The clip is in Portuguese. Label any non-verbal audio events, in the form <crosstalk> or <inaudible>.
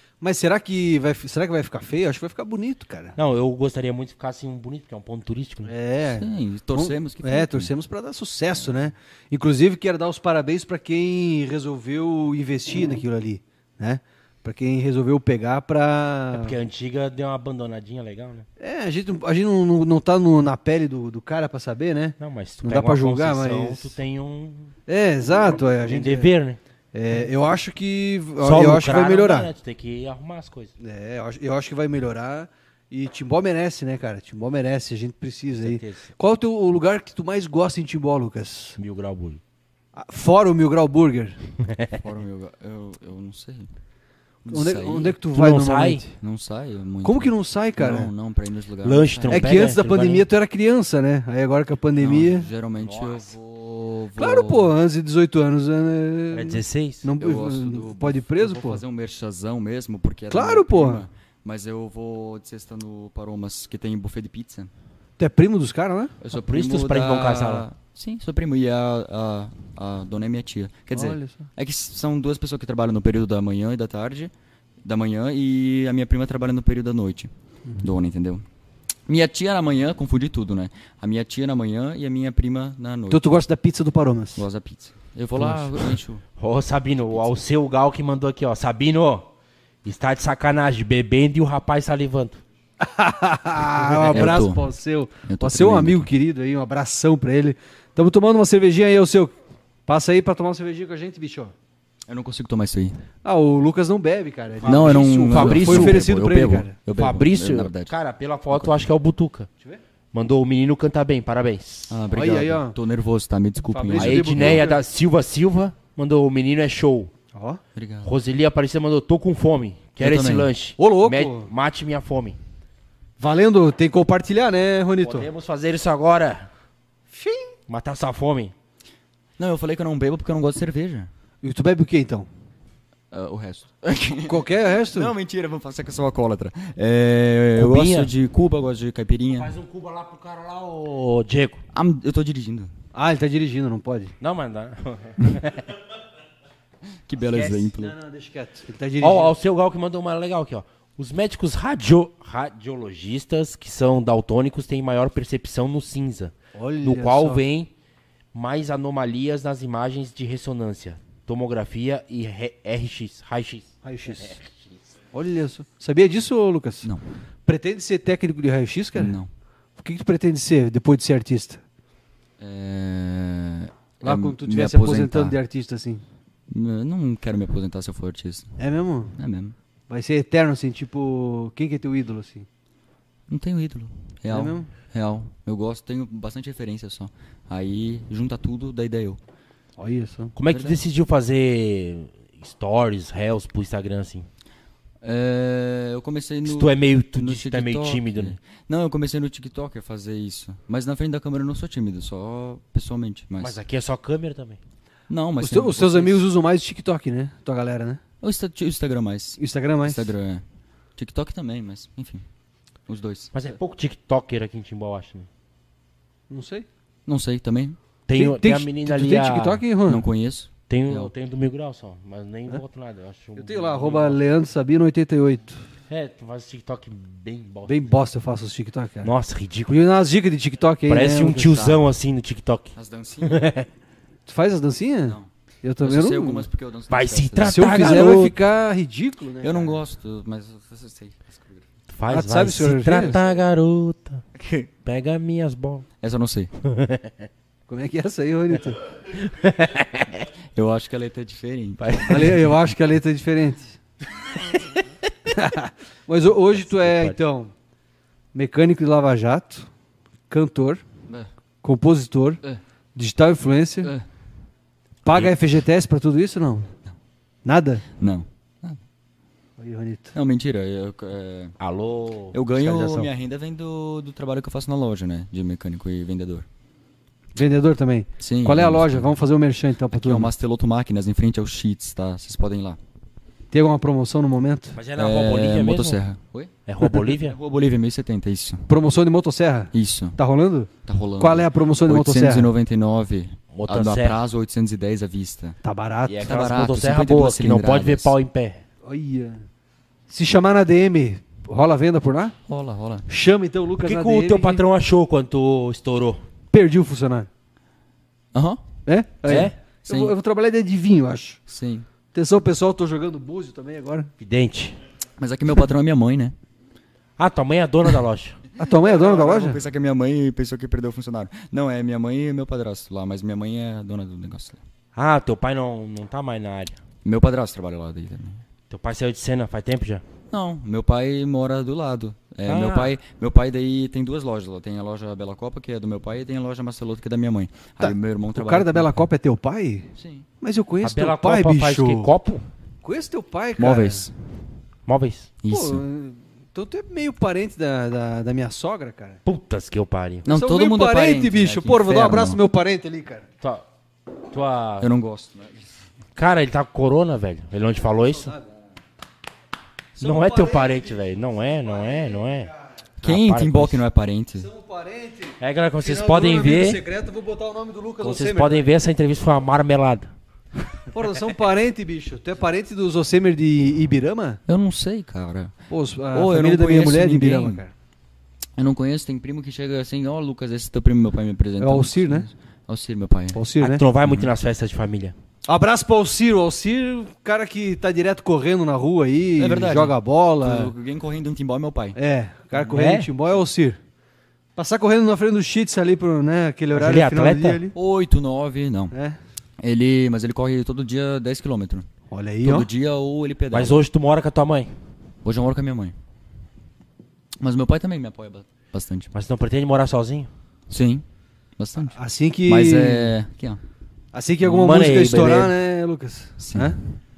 Mas será que, vai, será que vai ficar feio? Acho que vai ficar bonito, cara. Não, eu gostaria muito que ficasse um bonito, porque é um ponto turístico, né? É. Sim, torcemos que É, fique. torcemos pra dar sucesso, né? Inclusive, quero dar os parabéns pra quem resolveu investir Uhum. naquilo ali, né? Pra quem resolveu pegar É. pra. Porque a antiga deu uma abandonadinha legal, né? É, a gente, não- a gente não, não, não tá no- na pele do, do cara pra saber, né? Não, mas tu Não pega dá pra uma julgar, concessão, mas- tu tem um, É, exato. é, a tem um gente, dever, né? é, eu acho que. Só eu acho que lucrar não dá, vai né? melhorar. Tu tem que arrumar as coisas. É, eu acho, eu acho que vai melhorar. E Timbó merece, né, cara? Timbó merece, a gente precisa aí. Certeza. Qual é o teu o lugar que tu mais gosta em Timbó, Lucas? Mil grau burro. Ah, Fora o Mil Grau Burger. Fora o meu- eu, eu não sei. Não Onde, sei. onde é que tu, Tu vai não normalmente? Não sai é muito. Como que não sai, cara? Não, não, pra ir nos lugares. Lanche tu não sai. não é que pega, antes da tu não vai pandemia nem- tu era criança, né? Aí agora com a Não, pandemia. geralmente eu vou, vou- Claro, pô, antes de 18 anos. Né? É 16? Não Eu gosto do- pode ir eu preso, vou pô. fazer um merchazão mesmo, porque é da Claro, minha porra. prima, Mas eu vou de sexta no Paromas, que tem buffet de pizza. Tu é primo dos caras, né? Eu sou por isso primo teus parentes vão da- casar lá. Sim, sou primo. E a, a, a dona é minha tia. Quer dizer, Olha só. é que s- são duas pessoas que trabalham no período da manhã e da tarde. Da manhã e a minha prima trabalha no período da noite. Uhum. Dona, entendeu? Minha tia na manhã, confundi tudo, né? A minha tia na manhã e a minha prima na noite. Então tu gosta da pizza do Paromas. Gosto da pizza. Eu vou lá, eu encho. Ô, Sabino, o Alceu Gal que mandou aqui, ó. Sabino, está de sacanagem, bebendo e o rapaz tá salivando. um abraço Eu tô. para o seu. Eu tô Para seu tremendo amigo querido aí, um abração pra ele. Tamo tomando uma cervejinha aí, o seu. Passa aí pra tomar uma cervejinha com a gente, bicho. Eu não consigo tomar isso aí. Ah, o Lucas não bebe, cara. Ele- Não, eu não. Fabrício, eu- Fabrício, foi eu oferecido bebo, pra ele, eu bebo, cara. Eu bebo, Fabrício, Ah, eu- na verdade. cara, pela foto eu acho que é o Butuca. Deixa eu ver. Mandou o menino canta bem, parabéns. Ah, obrigado. aí, ó. Tô nervoso, tá? Me desculpem. Fabrício a eu aí. dei Butuca. Edneia da Silva Silva mandou o menino é show. Ó. Obrigado. Roseli Aparecida mandou tô com fome, quero Eu esse também. lanche. Ô, louco. Me- mate minha fome. Valendo, tem que compartilhar, né, Ronito? Podemos fazer isso agora. Matar sua fome. Não, eu falei que eu não bebo porque eu não gosto de cerveja. E tu bebe o que então? Ah, o <laughs> resto. Qualquer resto? Não, mentira, vamos passar que eu sou alcoólatra. É, eu Cubinha? gosto de Cuba, eu gosto de caipirinha. Faz um cuba lá pro cara lá, ô Diego. Ah, eu tô dirigindo. Ah, ele tá dirigindo, não pode. Não, mas não. Que belo exemplo. não, deixa quieto. Ele tá <laughs> Ó, dirigindo. ó, o seu Gal que mandou uma legal aqui, ó. Os médicos radio- radiologistas que são daltônicos têm maior percepção no cinza, Olha no qual só. vem mais anomalias nas imagens de ressonância, tomografia e re- RX, raio-x. Raio-X. Olha só. Sabia disso, ô, Lucas? Não. Pretende ser técnico de raio-X, cara? Não. O que, que tu pretende ser depois de ser artista? É, Lá é quando tu me estiver se aposentar. aposentando de artista, assim. Eu não quero me aposentar se eu for artista. É mesmo? É mesmo. Vai ser eterno, assim, tipo... Quem que é teu ídolo, assim? Não tenho ídolo. Real. É mesmo? Real. Eu gosto, tenho bastante referência só. Aí junta tudo, daí daí eu. Olha só. Como é que tu decidiu fazer stories, reels pro Instagram, assim? É, eu comecei no. Se tu é meio, tu no diz que tu é meio TikTok. tímido, né? Não, eu comecei no TikTok a fazer isso. Mas na frente da câmera eu não sou tímido, só pessoalmente. Mas, Mas aqui é só câmera também. não, mas Os, tem teu- os teus vocês- amigos usam mais o TikTok, né? Tua galera, né? O Insta- o Instagram mais. O Instagram mais? Instagram, é. TikTok também, mas enfim. Os dois. Mas é pouco TikToker aqui em Timbó, eu acho, né? Não sei. Não sei também. Tem, tem, a ti- menina tu ali, tem a- TikTok, Juan? Não conheço. Tem, eu tenho do Mil Grau só, mas nem boto nada. Eu, acho um Eu tenho lá, arroba Leandro Sabino 88. É, tu faz esse TikTok bem bosta. Bem bosta eu faço os TikTok, cara. Nossa, ridículo. Podia dar umas dicas de TikTok aí, Parece né? um tiozão assim no TikTok. As <laughs> dancinhas? Tu faz as dancinhas? Não. Eu eu também só não. sei algumas porque eu danço. Vai nas festas. se tratar. Se eu Tá, fizer, garoto. vai ficar ridículo, né? Eu não gosto, mas eu eu sei. as coreografias. Tu faz, Ah, tu sabe se senhoras e tratar, garota. Pega minhas bolas. Essa eu não sei. Como é que é essa aí, <laughs> Ronito? Eu acho que a letra é diferente. A le- Eu acho que a letra é diferente. <laughs> Mas ho- hoje tu é, então, mecânico de Lava Jato, cantor, compositor, É. digital influencer. É. Paga FGTS pra tudo isso ou não? Nada? Não. Aí, Ronito. Não, mentira. Eu, é, Alô? eu ganho. fiscalização. Minha renda vem do, do trabalho que eu faço na loja, né? De mecânico e vendedor. Vendedor também. Sim, Qual é a vamos- loja? Vamos fazer o um merchan então pra Aqui é o turma. Masteloto Máquinas, em frente ao Sheets, tá? Vocês podem ir lá. Tem alguma promoção no momento? Mas é na Rua Bolívia mesmo? Motosserra. Oi? É Rua <laughs> É Bolívia? Rua Bolívia, 1070, isso. Promoção de motosserra? Isso. Tá rolando? Tá rolando. Qual é a promoção de motosserra? 899 a do Motosserra. prazo, 810 à vista. Tá barato. E é aquelas barato, motosserra 52 boas, que não pode ver cilindradas. pau em pé. Olha. Se chamar na DM, rola venda por lá? Rola, rola. Chama então o O Lucas que, na que o DM, teu patrão achou quando tu estourou? Perdi o funcionário. Aham. É? Aí. É? Eu, Sim. vou, eu vou trabalhar de adivinho, eu acho. Sim. Atenção, pessoal, tô jogando búzio também agora. Vidente. Mas aqui meu patrão é minha mãe, né? Ah, tua mãe é a dona da loja. A tua mãe é dona da Eu loja? vou pensar que a minha mãe pensou que perdeu o funcionário. Não, é minha mãe e meu padrasto lá, mas minha mãe é a dona do negócio lá. Ah, teu pai não, não tá mais na área. Meu padrasto trabalha lá daí também. Teu pai saiu de cena faz tempo já. Não, meu pai mora do lado. É, Ah. meu pai, meu pai daí tem duas lojas lá. Tem a loja Bela Copa, que é do meu pai, e tem a loja Marceloto, que é da minha mãe. Aí meu irmão Tá. O trabalha. cara da com- Bela Copa é teu pai? Sim. Mas eu A conheço teu Bela pai, Copa bicho. faz o quê? Copo? Conheço teu pai, cara. Móveis. Móveis? Pô, Isso. então tu é meio parente da, da, da minha sogra, cara. Putas que eu pariu. Não, São todo meio mundo é parente, né? bicho. Que Pô, vou dar um inferno. abraço pro meu parente ali, cara. Tua. Tua. Eu não gosto. né? Cara, ele tá com corona, velho. Ele não te falou isso? Não é teu parente, velho. Não é, não é, não é. Ah, Quem para tem com boque não é parente? Somos parente. É, galera, como vocês podem ver, Secreto, vou botar o nome do Lucas como vocês podem ver, essa entrevista foi uma marmelada. Pô, nós somos parente, bicho. Tu é parente dos Osemer de Ibirama? Eu não sei, cara. Pô, a Ô, eu família não da minha conheço mulher é de ninguém. Ibirama, cara. Eu não conheço, tem primo que chega assim, ó Lucas, esse é teu primo, meu pai me É apresentou. o Alcir, né? Alcir, meu pai. Alcir, Ah, né? tu não vai muito nas festas de família. É Um Abraço pro Alcir. O Alcir, o cara que tá direto correndo na rua aí, É verdade. joga bola. Alguém correndo um timbal é meu pai. É, o cara correndo É? de timbó é o Alcir. Passar correndo na frente do Cheats ali, pro, né? Aquele horário ele é final do atleta? dia ali. Oito, nove, não. É. Ele, mas ele corre todo dia 10 km. Olha aí, ó. Todo dia ou ele pedala. Mas hoje tu mora com a tua mãe. Hoje eu moro com a minha mãe. Mas meu pai também me apoia ba- bastante. Mas tu não pretende morar sozinho? Sim, bastante. Assim que. Mas é. Aqui, ó. Assim que alguma Money, música estourar, baby. né, Lucas? Sim. Hã?